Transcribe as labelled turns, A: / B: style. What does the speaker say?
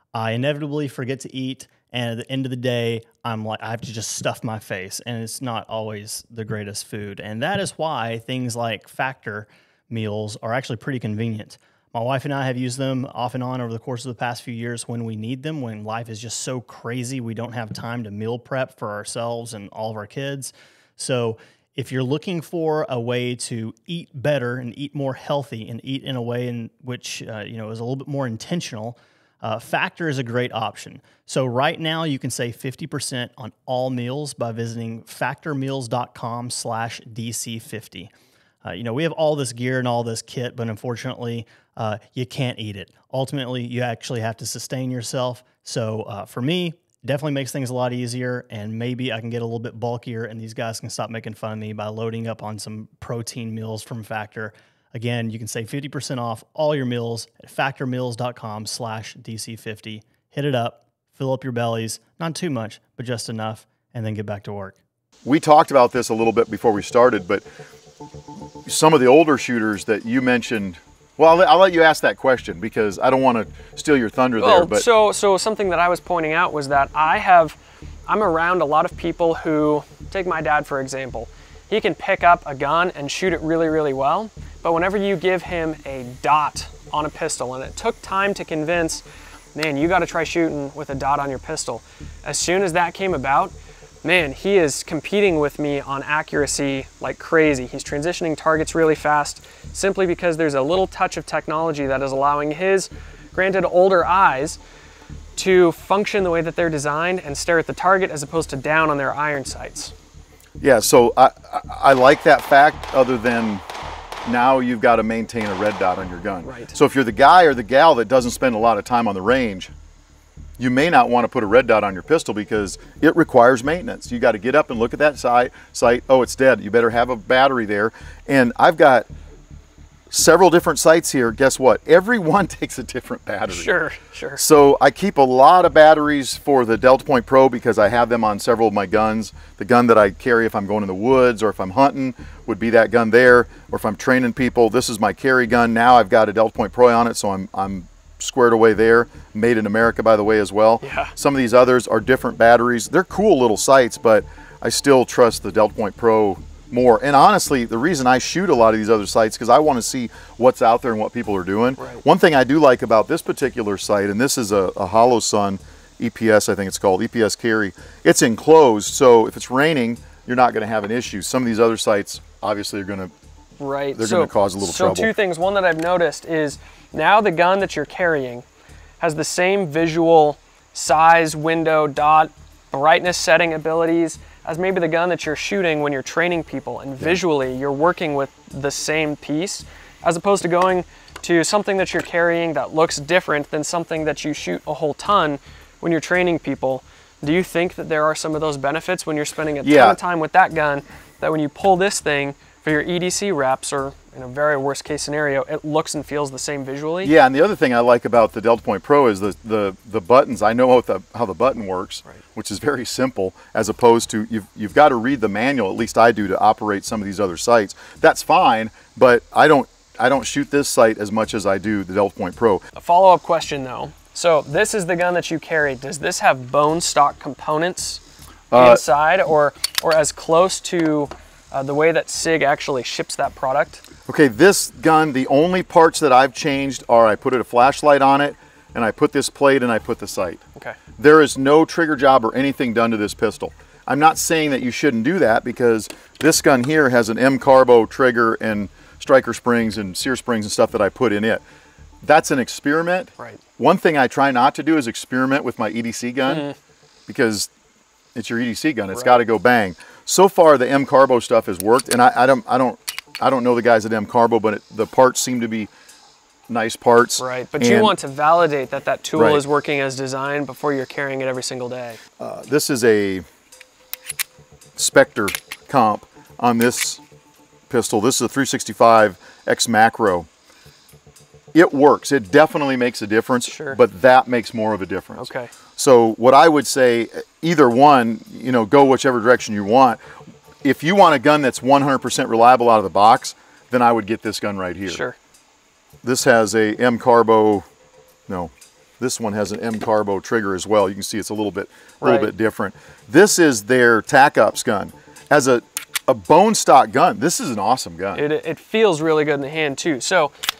A: I inevitably forget to eat and at the end of the day, I'm like, I have to just stuff my face, and it's not always the greatest food. And that is why things like factor meals are actually pretty convenient. My wife and I have used them off and on over the course of the past few years when we need them, when life is just so crazy, we don't have time to meal prep for ourselves and all of our kids. So, if you're looking for a way to eat better and eat more healthy and eat in a way in which uh, you know is a little bit more intentional, uh, Factor is a great option. So right now you can save 50% on all meals by visiting factormeals.com slash DC50. Uh, you know, we have all this gear and all this kit, but unfortunately, uh, you can't eat it. Ultimately, you actually have to sustain yourself. So uh, for me, definitely makes things a lot easier and maybe I can get a little bit bulkier and these guys can stop making fun of me by loading up on some protein meals from Factor. Again, you can save 50% off all your meals at factormeals.com slash DC50. Hit it up, fill up your bellies, not too much, but just enough, and then get back to work.
B: We talked about this a little bit before we started, but some of the older shooters that you mentioned well, I'll let you ask that question because I don't want to steal your thunder
C: well,
B: there. But
C: so, so something that I was pointing out was that I have, I'm around a lot of people who, take my dad for example, he can pick up a gun and shoot it really, really well. But whenever you give him a dot on a pistol, and it took time to convince, man, you got to try shooting with a dot on your pistol. As soon as that came about, man, he is competing with me on accuracy like crazy. He's transitioning targets really fast simply because there's a little touch of technology that is allowing his, granted older eyes, to function the way that they're designed and stare at the target as opposed to down on their iron sights.
B: Yeah, so I, I, like that fact other than now you've got to maintain a red dot on your gun.
C: Right.
B: So if you're the guy or the gal that doesn't spend a lot of time on the range, you may not want to put a red dot on your pistol because it requires maintenance. You got to get up and look at that sight, sight, oh, it's dead. You better have a battery there. And I've got several different sights here. Guess what? Every one takes a different battery.
C: Sure, sure.
B: So I keep a lot of batteries for the Delta Point Pro because I have them on several of my guns. The gun that I carry if I'm going in the woods or if I'm hunting would be that gun there. Or if I'm training people, this is my carry gun. Now I've got a Delta Point Pro on it, so I'm, I'm squared away there. Made in America, by the way, as well.
C: Yeah.
B: Some of these others are different batteries. They're cool little sights, but I still trust the Delta Point Pro more. And honestly, the reason I shoot a lot of these other sights because I want to see what's out there and what people are doing.
C: Right.
B: One thing I do like about this particular sight, and this is a, a Holosun EPS, I think it's called EPS carry. It's enclosed, so if it's raining, you're not going to have an issue. Some of these other sights obviously are going to
C: Right.
B: They're
C: so,
B: gonna cause a little trouble.
C: so two things. One that I've noticed is now the gun that you're carrying has the same visual size, window, dot, brightness setting abilities as maybe the gun that you're shooting when you're training people. And visually, you're working with the same piece as opposed to going to something that you're carrying that looks different than something that you shoot a whole ton when you're training people. Do you think that there are some of those benefits when you're spending a ton
B: Yeah.
C: of time with that gun that when you pull this thing for your EDC reps or in a very worst case scenario, it looks and feels the same visually?
B: Yeah, and the other thing I like about the Delta Point Pro is the the, the buttons. I know how the, how the button works,
C: Right.
B: which is very simple, as opposed to you've you've got to read the manual. At least I do to operate some of these other sights. That's fine, but I don't I don't shoot this sight as much as I do the Delta Point Pro.
C: A follow up question though. So, this is the gun that you carry. Does this have bone stock components
B: Uh,
C: inside or, or as close to uh, the way that SIG actually ships that product?
B: Okay, this gun, the only parts that I've changed are I put a flashlight on it, and I put this plate, and I put the sight.
C: Okay.
B: There is no trigger job or anything done to this pistol. I'm not saying that you shouldn't do that because this gun here has an M Carbo trigger and striker springs and sear springs and stuff that I put in it. That's an experiment.
C: Right.
B: One thing I try not to do is experiment with my EDC gun
C: Mm-hmm.
B: because it's your EDC gun. It's
C: Right.
B: got to go bang. So far, the M Carbo stuff has worked, and I, I don't, I don't, I don't know the guys at M Carbo, but it, the parts seem to be nice parts.
C: Right. But you want to validate that that tool
B: Right.
C: is working as designed before you're carrying it every single day.
B: uh, this is a Spectre comp on this pistol. This is a 365 X Macro. It works. It definitely makes a difference,
C: Sure.
B: but that makes more of a difference.
C: Okay.
B: So what I would say, either one, you know, go whichever direction you want. If you want a gun that's 100% reliable out of the box, then I would get this gun right here.
C: Sure.
B: This has a M Carbo, no, this one has an M Carbo trigger as well. You can see it's a little bit, a little bit different. This is their TAC Ops gun. As a, a bone stock gun, this is an awesome gun.
C: It, it feels really good in the hand too. So,